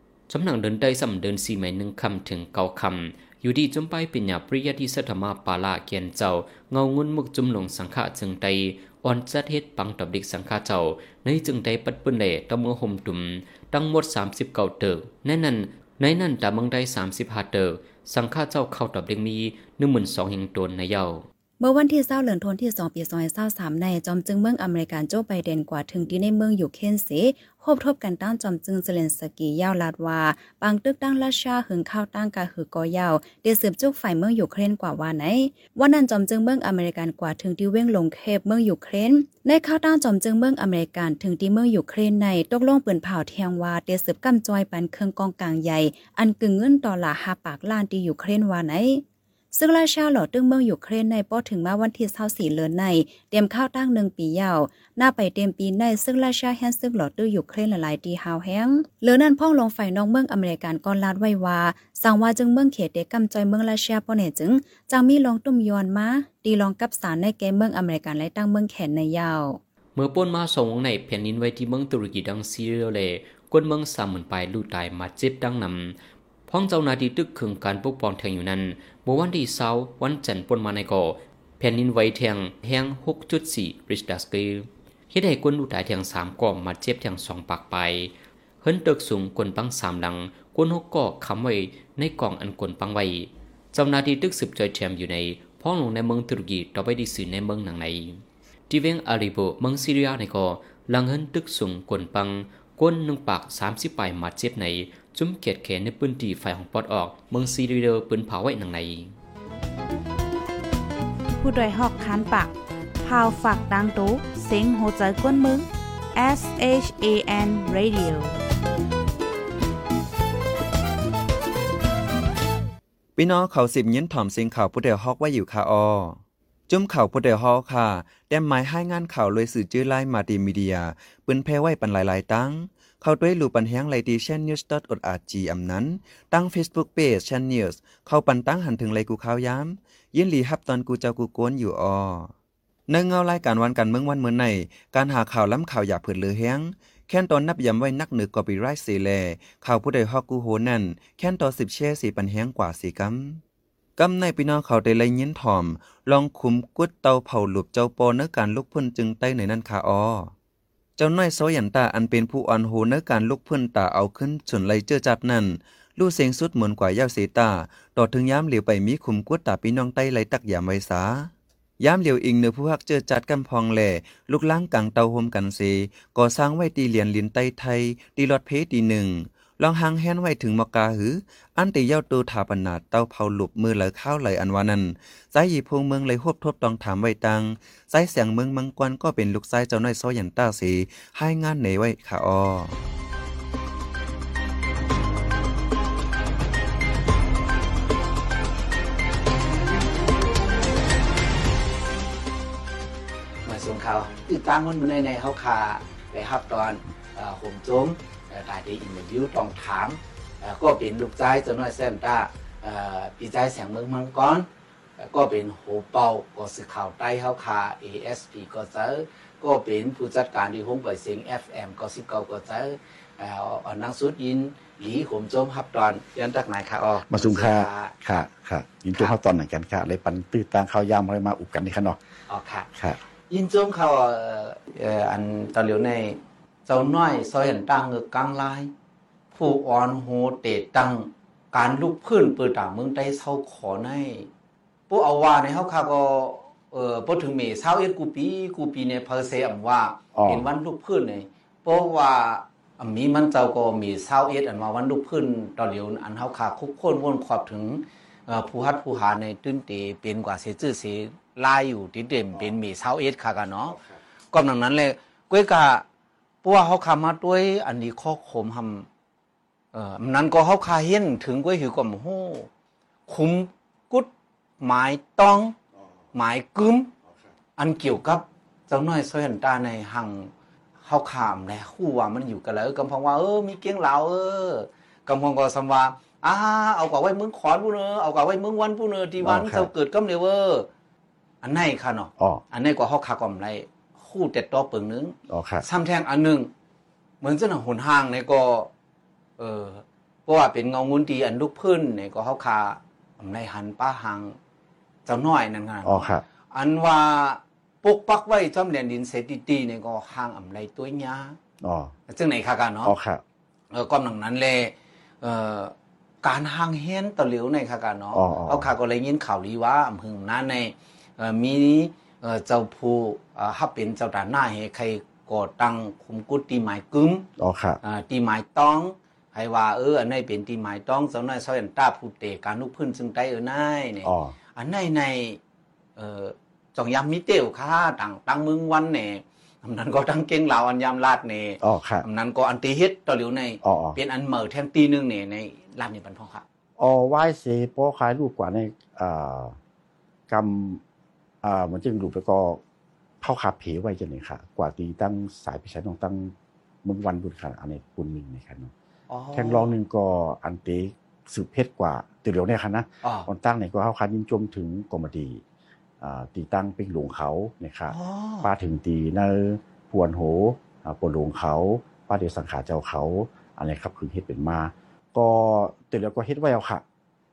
สำนักเดินได้สำเดินสี่หมายหนึ่งคำถึงเก้าคำ อยู่ดีจมไปเป็นหยาปริยติสัทมาปาลาเกียนเจ้า เงางุนมุกจุมหลงสังฆะจึงใดอ่อนจัดเฮ็ดปังตอบเด็กสังฆาเจ้า ในจึงได้ปัดปืนเล่ตะมือห่มตุ่มตั้งหมดสามสิบเก้าเติกแน่นั้น ในนั้นตาเมืองได้สามสิบห้าเติกสังฆาเจ้าเข้าตอบเด็กมีหนึ่งหมื่นสองเฮงตนในเย้า เมื่อวันที่เศร้าเหลือนทนที่2ปี2023ในจอมจึงเมืองอเมริกันโจไบเดนกว่าถึงที่ในเมืองอยู่เคนเสพบทบกันตั้งจอมจึงเซเลนสกียาวลาดว่าปางตึกตั้งราชาหึงข้าวตั้งกาหือกอยาวเดสืบจุกฝ่ายเมืองยูเครนกว่าว่าไหนวันนั้นจอมจึงเมืองอเมริกันกว่าถึงที่เว้งลงเคปเมืองยูเครนในข้าวตั้งจอมจึงเมืองอเมริกันถึงที่เมืองยูเครนในตกลงปืนเผาเทียงว่าเดสืบกำจอยปันเครื่องกองกลางใหญ่ อันกึ่งเงินต่อละ5ปากล้านที่ยูเครนว่าไหน ซึ่งราชาหล่อตึงเมืองยูเครนในป้อถึงมาวันที่24เลือนใน เตรียมข้าวตั้งหนึ่งปียาวหน้าไปเตรียมปีในซึ่งราชาแฮนซึ่งหล่อตื้อยูเครนหลายดีฮาวแฮงเหลือนั้นพ่องลงไฟน้องเมืองอเมริกันก่อนลาดไว้ว่าสั่งว่าจึงเมืองเขตเด็กกำจอยเมืองราชาป้อเนจึงจังมีลองตุ้มยอนมาดีลองกับสารในแกเมืองอเมริกันและตั้งเมืองแขนในยาวเมื่อป้นมาส่งในแผ่นดินไว้ที่เมืองตุรกีดังซีเรียเลกวนเมืองสามหมื่นไปลู่ตายมาเจ็บดังนำ พ้องเจ้านาทีตึกขึงการปกป้องแทงอยู่นั้นเมื่อวันที่เสาร์วันจันทร์ปนมาในก่อแผ่นดินไหวแทงแหง6.4ริชดาสเกลเฮ็ดให้กวนลู่ตายแทงสามก่อมาเจ็บแทงสองปากไปเฮิรนตึกสูงกวนปังสามหลังกวนหกก่อคำไว้ในกล่องอันกวนปังไว้เจ้านาทีตึกสืบจอยแทมอยู่ในพ้องลงในเมืองตุรกีต่อไปดีสื่อในเมืองหนังในที่เวงอาริโบเมืองซีเรียในก็หลังเฮินตึกสูงกวนปัง กวนหนึ่งปากสามสิบปลายมาเจ็บในจุ้มเกียดแขนในปืนตีไฟของปอดออก เมืองซีเรียปืนเผาไว้หนังในผู้ดยหอกคานปากพาวฝากดังตู้เซ็งโหใจกวนมึง S H A N Radio พี่น้องเขาสิบยินถ่อมสิงข่าวผู้เดียวฮอกไว้อยู่คาออ จุ่มข่าวผู้เดียวฮอค่ะ แต้มหมายให้งานข่าวเลยสื่อจื้อไล่มาดีมีเดียปืนแพ้ไว้ปันหลายๆ ตั้ง เข้าด้วยลูปันแฮงไลดีเช่นนิวส์ .org อำนั้น ตั้ง Facebook Page ชันนิวส์เข้าปันตั้งหันถึงเลยกูข่าวย้ำยินหลีฮับตอนกูเจ้ากูโกนอยู่ออในเงารายการวันกันเมืองวันเมืองใน การหาข่าวล้ำข่าวอย่าเผิดเลือแฮงแค่นตอนนับย้ำไว้นักหนือกอปีไรต์สีแลข่าวผู้ใดฮอกกูโหนั่นแค่นตอนสิบแช่สีปันแฮงกว่าสีกำ กำในพี่น้องเขาได้ไล่ยินถ่อม ลองคุมกุดเตาเผาหลุบเจ้าปอเนื้อการลุกพุ่นจึงใต้ในนั้นค่ะออเจ้าน้อยโซยันตาอันเป็นผู้อ่อนโหเนื้อการลุกพุ่นตาเอาขึ้นส่วนไล่เจอจัดนั่นลู่เสียงสุดเหมือนกว่ายาวเสตาต่อถึงย้ำเหลียวไปมีคุมกุดตาพี่น้องใต้ไล่ตักยามไว้สาย้ำเหลียวอิงเนื้อผู้ฮักเจอจัดกำพองแหล่ลูกล้างกังเตาโฮมกันเซก่อสร้างไว้ตีเหรียญลินไต้ไทยตีรอดเพตีหนึ่ง ลองหางแฮนไว้ถึงมอกาหือ อันติเย้าตูถาปนาเต้าเผาหลุบมือไหลข้าวไหลอันวานั้นสายหยีพงเมืองไหลหวบทบตองถามไว้ตังสายเสียงเมืองมังกรก็เป็นลูกชายเจ้าน้อยซอยันต้าสีให้งานเหนไว้ค่ะออมาส่งข่าติดตามคนมาในในเขาคาไปฮับตอนเอ่มจม การที่อินเตอร์วิวต้องถามเอ่อก็เป็นลูกชายเจ้าน้อยแซมตาเอ่อปีใจแสงเมืองมังกรเอ่อก็เป็นโหเป่าก็สื่อข่าวใต้เขาคา ASP ก็เจอก็เป็นผู้จัดการที่ห้องเปิดเสียง FM ก็สิบเก้าก็เจอเอ่ออ่อนนางสุดยินหลีผมโจมฮับตอนยันตักไหนคะอ๋อมาสุงค่าค่ะค่ะยินตัวเข้าตอนไหนกันค่ะเลยปันตื้อตางข้าวยามอะไรมาอุบกันนี่ค่ะเนาะอ๋อค่ะค่ะยินจงเขาเอ่อเอ่ออันตอนเหลียวใน เจ้าน้อยซอยหันตังเงือกกลางลาย ผู้อ่อนโหเตะตังการลุกพื้นเปิดต่างเมืองใต้เศร้าขอในผู้เอาว่าในเฮาคาก็เอ่อบ่ถึงเมเศร้าเอ็ดกูปีกูปีเนี่ยเพอเซอำว่าอ๋อเป็นวันลุกพื้นเนี่ยเพราะว่าอันมีมันเจ้าก็มีเศร้าเอ็ดอันว่าวันลุกพื้นตอนเหลียวอันเฮาคาคุกคนวนขอบถึงเอ่อผู้ฮัดผู้หาในตื้นเตเป็นกว่าเสียชื่อเสียลายอยู่ติดเด่มเป็นเมเศร้าเอ็ดค่ะกันเนาะก็ดังนั้นเลยก้วยกะ ปัวเขาคามาด้วย อันนี้ข้อขมทำเอ่อมันนั้นก็เขาคาเห็นถึงก้วยหิวก็โหคุมกุดหมายต้อง หมายกึมอันเกี่ยวกับเจ้าน้อยซอยหันตาในหังเขาขามแหละคู่ว่ามันอยู่กันแล้วกำพังว่าเออมีเกี้ยงเหลาเออกำพังก็สำว่าอ่าเอากว่าไว้เมืองขอนผู้เนอเอากว่าไว้เมืองวันผู้เนอที่วันเจ้าเกิดกำเนเวอร์อันไหนค่ะเนาะอ๋ออันนี้ก็เขาขากอมไร คู่เต็ดต่อเปิงนึงอ๋อครับซ้ำแทงอันหนึงเหมือนเจ้าหน้าหนห้างเนี่ยก็ เออเพราะว่าเป็นเงา nguồn ดีอันลูกพื้นเนี่ยก็เขาคาอำไรหันป้าหังเจ้าน้อยนั่นไงอ๋อครับอันว่าปกปักไว้จอมแดนดินเสติตีเนี่ยก็ห่างอำไรตัวยาอ๋อจึงไหนค่ะกันเนาะอ๋อครับเออก็หนังนั้นเลยเอ่อการห่างเฮียนตะเหลียวในค่ะกันเนาะอ๋ออ๋อเอาค่ะก็เลยยินข่าวลีว่าอำเภอนั้นในเอ่อมี เอ่อเจ้าผู้เอ่อฮับเป็นเจ้าด่านหน้าให้ใครก่อตั้งคุมกุดตีหมายกึมอ๋อครับอ่าตีหมายต้องให้ว่าเอออันไหนเป็นตีหมายต้องเจ้าน้อยซอยอันตาผู้เตะการลุกพื้นซึ่งใต้เออไหนเนี่ยอ๋ออันไหนในเอ่อจองยามมิเตียวค่ะต่างตั้งเมืองวันเนี่ยอันนั้นก็ตั้งเก่งเหล่าอันยามลาดเนี่ยอ๋อครับอันนั้นก็อันตีเฮ็ดต่อเหลียวในอ๋ออ๋อเป็นอันเหม่อแทงตีหนึงเนี่ยในร้านนี้ปันพองค่ะอ๋อไหว้เสโป้คล้ายรูปกว่าในอ่ากำ อ่ามันจึงรูปแล้วก็เข้าขาเพไว้จังเลยค่ะกว่าตีตั้งสายพิชัยต้องตั้งมึงวันบุญค่ะอันนี้ปุนหนึ่งนะครับเนาะแข่งร้องหนึ่งก็อันเตสืบเพชรกว่าตีเหลียวเนี่ยค่ะนะอ๋อตอนตั้งเนี่ยก็เข้าคันยินจมถึงกรมดีอ่าตีตั้งเป็นหลวงเขานะครับอ๋อป้าถึงตีเนอพวนโหอ่าปวดหลวงเขาป้าเดียวสังขารเจ้าเขาอะไรครับคือเฮ็ดเป็นมา ก็เดี๋ยวก็เฮ็ดไว้เอาค่ะ